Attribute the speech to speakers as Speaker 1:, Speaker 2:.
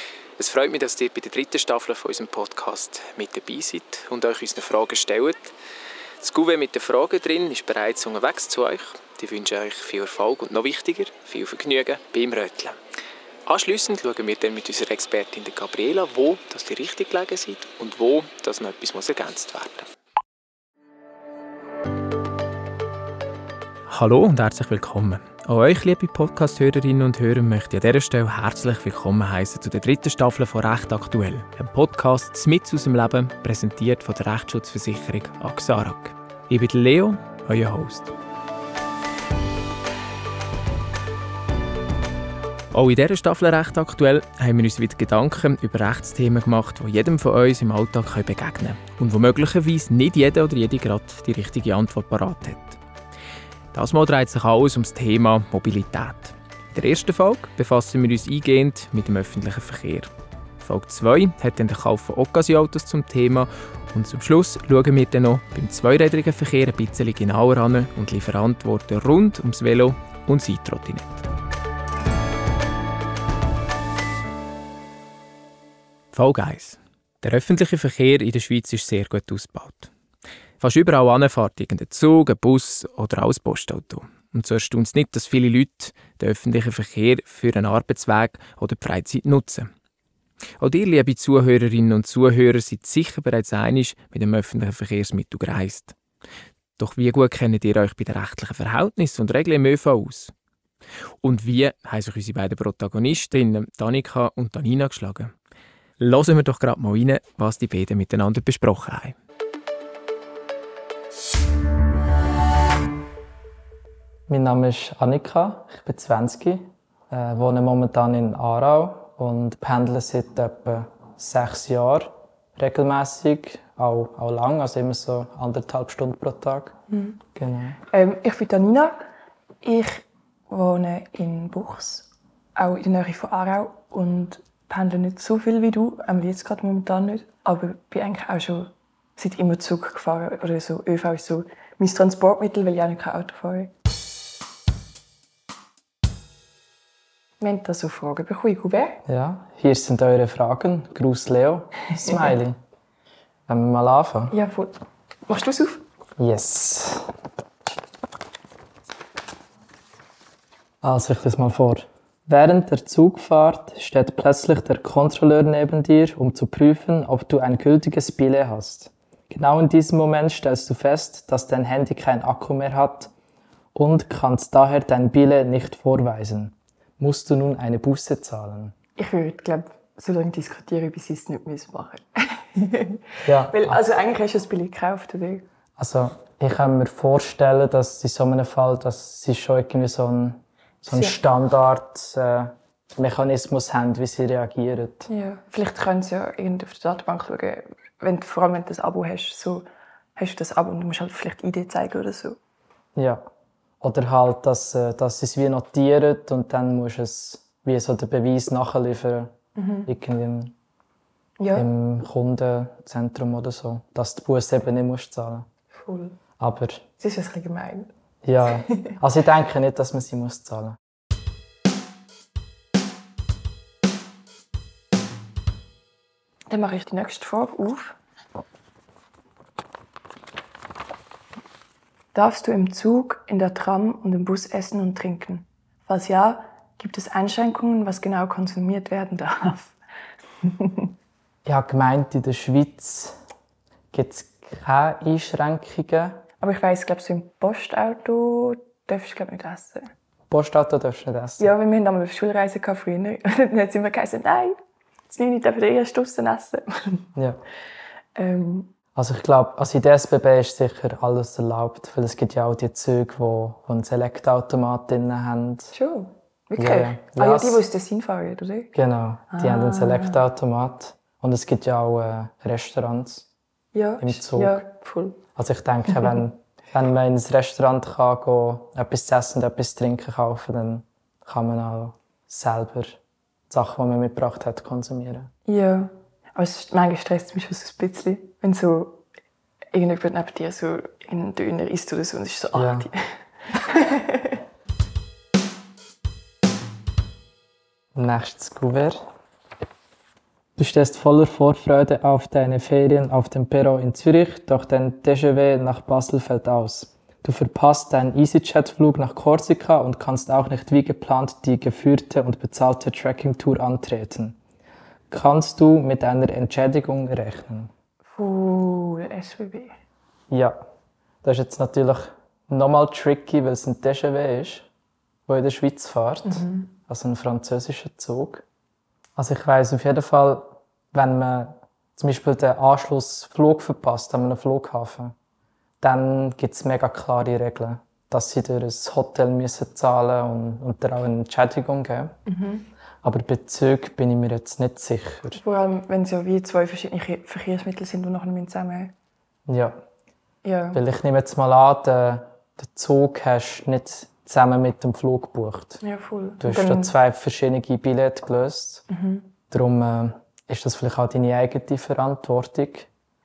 Speaker 1: Es freut mich, dass ihr bei der dritten Staffel von unserem Podcast mit dabei seid und euch unsere Fragen stellt. Das Gouvet mit den Fragen drin ist bereits unterwegs zu euch. Ich wünsche euch viel Erfolg und noch wichtiger, viel Vergnügen beim Röteln. Anschliessend schauen wir dann mit unserer Expertin Gabriela, wo dass die richtig gelegen sind und wo dass noch etwas ergänzt werden muss. Hallo und herzlich willkommen. Auch euch, liebe Podcast-Hörerinnen und Hörer, möchte ich an dieser Stelle herzlich willkommen heißen zu der dritten Staffel von Recht aktuell, einem Podcast mit aus dem Leben, präsentiert von der Rechtsschutzversicherung Axarak. Ich bin Leo, euer Host. Auch in dieser Staffel Recht aktuell haben wir uns wieder Gedanken über Rechtsthemen gemacht, die jedem von uns im Alltag begegnen können und wo möglicherweise nicht jeder oder jede gerade die richtige Antwort parat hat. Das Mal dreht sich alles um das Thema Mobilität. In der ersten Folge befassen wir uns eingehend mit dem öffentlichen Verkehr. Folge 2 hat dann den Kauf von Occasion-Autos zum Thema und zum Schluss schauen wir dann noch beim zweirädrigen Verkehr ein bisschen genauer an und liefern Antworten rund ums Velo und das E-Trottinett. Folge 1. Der öffentliche Verkehr in der Schweiz ist sehr gut ausgebaut. Fast überall anfährt irgendein Zug, ein Bus oder auch ein Postauto. Und so erstaunt es nicht, dass viele Leute den öffentlichen Verkehr für einen Arbeitsweg oder die Freizeit nutzen. Auch ihr, liebe Zuhörerinnen und Zuhörer, seid sicher bereits einig mit dem öffentlichen Verkehrsmittel gereist. Doch wie gut kennt ihr euch bei den rechtlichen Verhältnissen und Regeln im ÖV aus? Und wie haben sich unsere beiden Protagonistinnen, Danika und Danina, geschlagen? Hören wir doch gerade mal rein, was die beiden miteinander besprochen haben.
Speaker 2: Mein Name ist Annika, ich bin 20, äh, wohne momentan in Aarau und pendle seit etwa sechs Jahren regelmäßig, auch, auch lang, also immer so anderthalb Stunden pro Tag. Mhm.
Speaker 3: Genau. Ähm, ich bin Anina, ich wohne in Buchs, auch in der Nähe von Aarau und pendle nicht so viel wie du, ähm, jetzt gerade momentan nicht, aber bin eigentlich auch schon seit immer Zug gefahren oder so. ÖV ist so mein Transportmittel, weil ich auch nicht kein Auto fahre. Wir haben da so Fragen bekommen, Hubert.
Speaker 2: Ja, hier sind eure Fragen. Gruß Leo, Smiley. Wollen wir mal anfangen?
Speaker 3: Ja, voll. Machst du es auf?
Speaker 2: Yes. Also, ich lese mal vor. Während der Zugfahrt steht plötzlich der Kontrolleur neben dir, um zu prüfen, ob du ein gültiges Billet hast. Genau in diesem Moment stellst du fest, dass dein Handy kein Akku mehr hat und kannst daher dein Billet nicht vorweisen musst du nun eine Buße zahlen?
Speaker 3: Ich würde, glaube so lange diskutieren, bis sie es nicht machen müssen. ja. Weil, also eigentlich hast du das Billet gekauft, oder?
Speaker 2: Also ich kann mir vorstellen, dass in so einem Fall, dass sie schon irgendwie so ein, so ein Standardmechanismus äh, haben, wie sie reagieren.
Speaker 3: Ja, vielleicht können sie ja auf der Datenbank schauen, wenn, vor allem wenn du das Abo hast, so hast du das Abo und du musst halt vielleicht ID zeigen oder so.
Speaker 2: Ja. Oder halt, dass, äh, dass sie es wie notieren und dann musst du es wie so den Beweis nachliefern. Mhm. Irgendwie im, ja. im Kundenzentrum oder so. Dass du die Busse eben nicht musst zahlen
Speaker 3: Voll.
Speaker 2: Aber...
Speaker 3: Das ist ein bisschen gemein.
Speaker 2: Ja. Also ich denke nicht, dass man sie muss zahlen muss.
Speaker 3: Dann mache ich die nächste Frage auf. Darfst du im Zug, in der Tram und im Bus essen und trinken? Falls ja, gibt es Einschränkungen, was genau konsumiert werden darf?
Speaker 2: ich habe gemeint, in der Schweiz gibt es keine Einschränkungen.
Speaker 3: Aber ich weiss, glaube so im Postauto darfst du nicht essen.
Speaker 2: Postauto darfst du nicht essen?
Speaker 3: Ja, weil wir haben eine Schulreise früher. Und dann sie immer gesagt, nein, jetzt nicht, darf ich erst draussen essen.
Speaker 2: ja. ähm, also ich glaube, also in der SBB ist sicher alles erlaubt, weil es gibt ja auch die Züge, die, die einen Select-Automat drin haben.
Speaker 3: Schon? Wirklich? Ja, ja. Ah ja, die, die aus Tessin fahren, oder?
Speaker 2: Genau, die ah. haben einen Select-Automat. Und es gibt ja auch äh, Restaurants
Speaker 3: ja,
Speaker 2: im Zug.
Speaker 3: Ja, voll.
Speaker 2: Also ich denke, wenn, wenn man ins Restaurant kann, gehen, etwas zu essen und etwas zu trinken kaufen, dann kann man auch selber die Sachen, die man mitgebracht hat, konsumieren.
Speaker 3: Ja. Aber es ist, manchmal stresst mich schon so ein bisschen, wenn so irgendjemand neben dir so in Döner isst oder so und es ist so ja.
Speaker 2: Nächstes Kuvert. Du stehst voller Vorfreude auf deine Ferien auf dem Perron in Zürich, doch dein TGV nach Basel fällt aus. Du verpasst deinen EasyJet-Flug nach Korsika und kannst auch nicht wie geplant die geführte und bezahlte Tracking-Tour antreten. Kannst du mit einer Entschädigung rechnen?
Speaker 3: Der SBB.
Speaker 2: Ja, das ist jetzt natürlich nochmal tricky, weil es ein TGV ist, der in der Schweiz fährt, also ein französischer Zug. Also ich weiß auf jeden Fall, wenn man zum Beispiel den Anschlussflug verpasst an einem Flughafen, dann gibt es mega klare Regeln, dass sie durch ein Hotel müssen zahlen und, und dir auch eine Entschädigung geben. Aber bei Zügen bin ich mir jetzt nicht sicher.
Speaker 3: Vor allem, wenn es ja wie zwei verschiedene Verkehrsmittel sind, die nachher zusammen
Speaker 2: Ja,
Speaker 3: Ja.
Speaker 2: weil ich nehme jetzt mal an, den, den Zug hast du nicht zusammen mit dem Flug gebucht.
Speaker 3: Ja, voll.
Speaker 2: Du hast da
Speaker 3: dann-
Speaker 2: zwei verschiedene Billette gelöst. Darum äh, ist das vielleicht auch deine eigene Verantwortung.